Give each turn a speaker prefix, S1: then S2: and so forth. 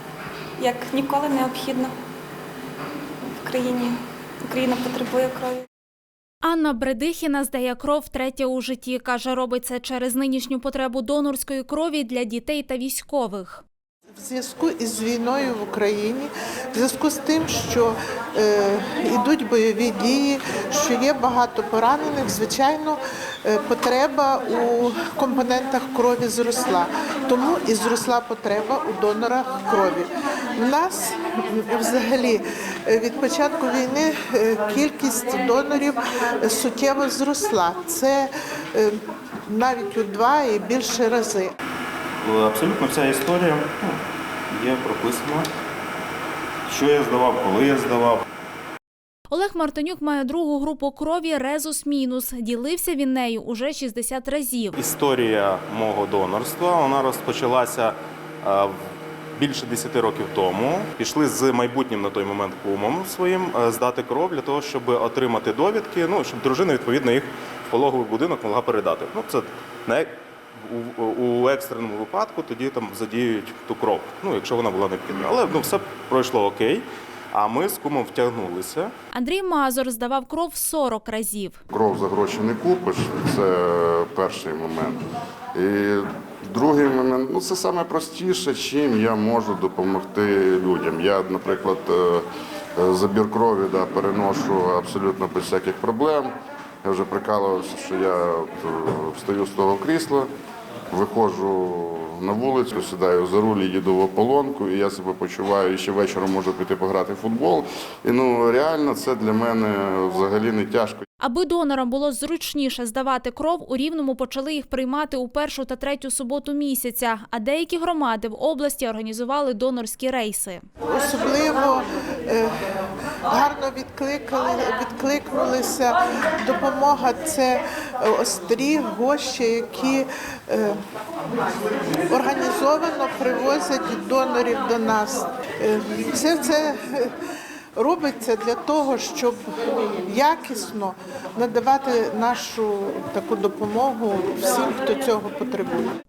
S1: як ніколи необхідно в країні. Україна потребує крові.
S2: Анна Бредихіна здає кров третє у житті. Каже, робить це через нинішню потребу донорської крові для дітей та військових.
S3: В зв'язку із війною в Україні, в зв'язку з тим, що е, йдуть бойові дії, що є багато поранених, звичайно, е, потреба у компонентах крові зросла. Тому і зросла потреба у донорах крові. У нас взагалі е, від початку війни е, кількість донорів суттєво зросла. Це е, навіть у два і більше рази.
S4: Абсолютно вся історія ну, є прописана, що я здавав, коли я здавав.
S2: Олег Мартинюк має другу групу крові Резус Мінус. Ділився він нею уже 60 разів.
S4: Історія мого донорства вона розпочалася е, більше 10 років тому. Пішли з майбутнім на той момент кумом своїм е, здати кров для того, щоб отримати довідки, ну щоб дружина відповідно їх в пологовий будинок могла передати. Ну це не у, у екстреному випадку тоді там задіють ту кров, ну якщо вона була необхідна. Але ну все пройшло окей. А ми з кумом втягнулися.
S2: Андрій Мазур здавав кров 40 разів.
S5: Кров за гроші не купиш, це перший момент. І другий момент ну це саме простіше, чим я можу допомогти людям. Я, наприклад, е, е, забір крові да, переношу абсолютно без всяких проблем. Я вже прикалувався, що я е, встаю з того крісла, виходжу на вулицю, сідаю за руль, їду в ополонку, і я себе почуваю, і ще вечором можу піти пограти в футбол. І ну реально це для мене взагалі не тяжко.
S2: Аби донорам було зручніше здавати кров, у Рівному почали їх приймати у першу та третю суботу місяця, а деякі громади в області організували донорські рейси.
S3: Особливо е, гарно відкликали, відкликнулися. Допомога це е, острі гощі, які е, організовано привозять донорів до нас. Е, Все це е, робиться для того, щоб якісно надавати нашу таку допомогу всім, хто цього потребує.